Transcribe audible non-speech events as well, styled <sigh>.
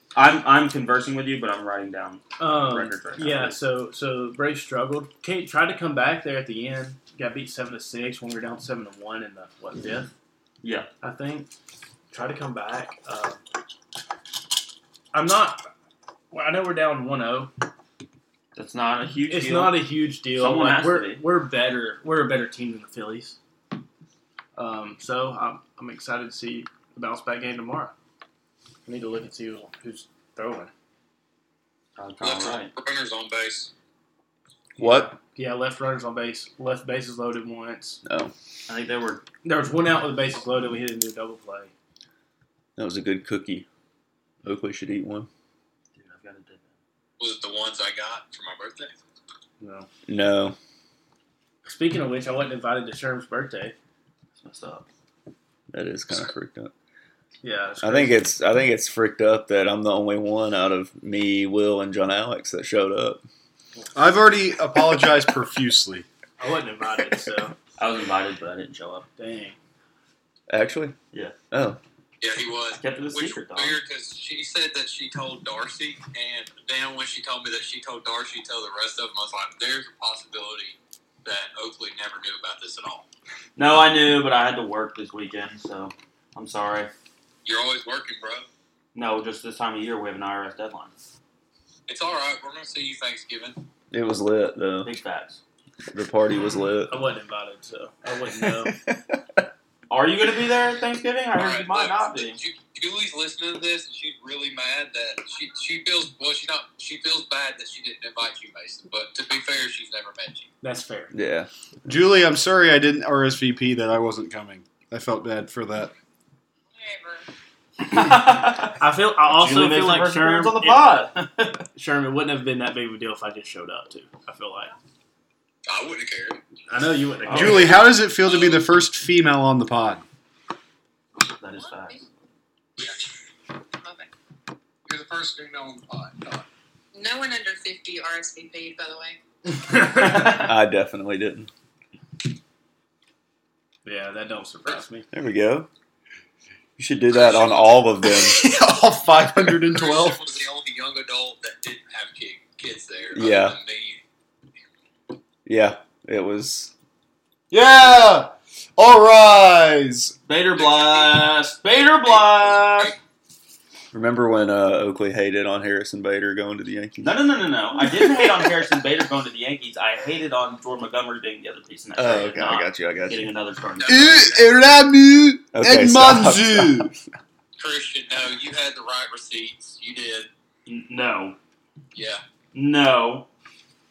I'm I'm conversing with you, but I'm writing down. Um, Record right now. yeah, so so Braves struggled. Kate tried to come back there at the end. Got beat seven to six when we were down seven to one in the what fifth? Yeah. I think. Try to come back. Um, I'm not. Well, I know we're down oh, 1-0. That's not a huge. It's deal. not a huge deal. Someone Like, has to we're be. we're better. We're a better team than the Phillies. Um, so I'm, I'm excited to see the bounce back game tomorrow. I need to look and see who- who's throwing. All Left right. runners on base. What? Yeah, left runners on base. Left bases loaded once. Oh, I think they were. There was one out with the bases loaded. We hit into a double play. that was a good cookie. Oakley should eat one. Dude, I've got to do that. Was it the ones I got for my birthday? No. No, Speaking of which, I wasn't invited to Sherm's birthday. It's messed up. that is kind of freaked up. Yeah, it's I crazy. think it's I think it's freaked up that I'm the only one out of me, Will, and John Alex that showed up. I've already <laughs> apologized profusely. I wasn't <laughs> invited, so I was invited, but I didn't show up. dang. Actually. Yeah. Oh, Yeah, he was. Kept it a Which secret, was dog. weird because she said that she told Darcy, and then when she told me that she told Darcy, tell the rest of them, I was like, there's a possibility that Oakley never knew about this at all. No, I knew, but I had to work this weekend, so I'm sorry. You're always working, bro. No, just this time of year we have an IRS deadline. It's all right. We're gonna see you Thanksgiving. It was lit though. Big facts. The party was <laughs> lit. I wasn't invited, so I wouldn't know. Are you going to be there at Thanksgiving? I All heard right, you might look, not be. Ju- Julie's listening to this, and she's really mad that she she feels well. She not she feels bad that she didn't invite you, Mason. But to be fair, she's never met you. That's fair. yeah. Julie, I'm sorry I didn't RSVP that I wasn't coming. I felt bad for that. <laughs> I feel. I also Julie feel Mason like first appearance Sherm. on the it, pod. <laughs> Sherm, it wouldn't have been that big of a deal if I just showed up too. I feel like. I wouldn't care. I know you wouldn't. Oh. Have Julie, how does it feel to be the first female on the pod? that is facts. You're the first thing on the pod. No one under 50 RSVP'd, by the way. <laughs> I definitely didn't. yeah, that don't surprise me. There we go. You should do <laughs> that on <laughs> all of them. All 512. was the only young adult that didn't have kid, kids there. other Yeah. than me. Yeah. It was <laughs> Yeah! All rise! Bader Blast! Bader Blast! Remember when uh, Oakley hated on Harrison Bader going to the Yankees? No, no, no, no, no. I didn't hate on Harrison Bader going to the Yankees. I hated on Jordan Montgomery being the other piece in that Oh, trade, okay, not I got you, I got getting you. another starting. No. Ooh, Eramu Okay, stop, Edmanzu. Christian, no, you had the right receipts. You did. No, Yeah. no.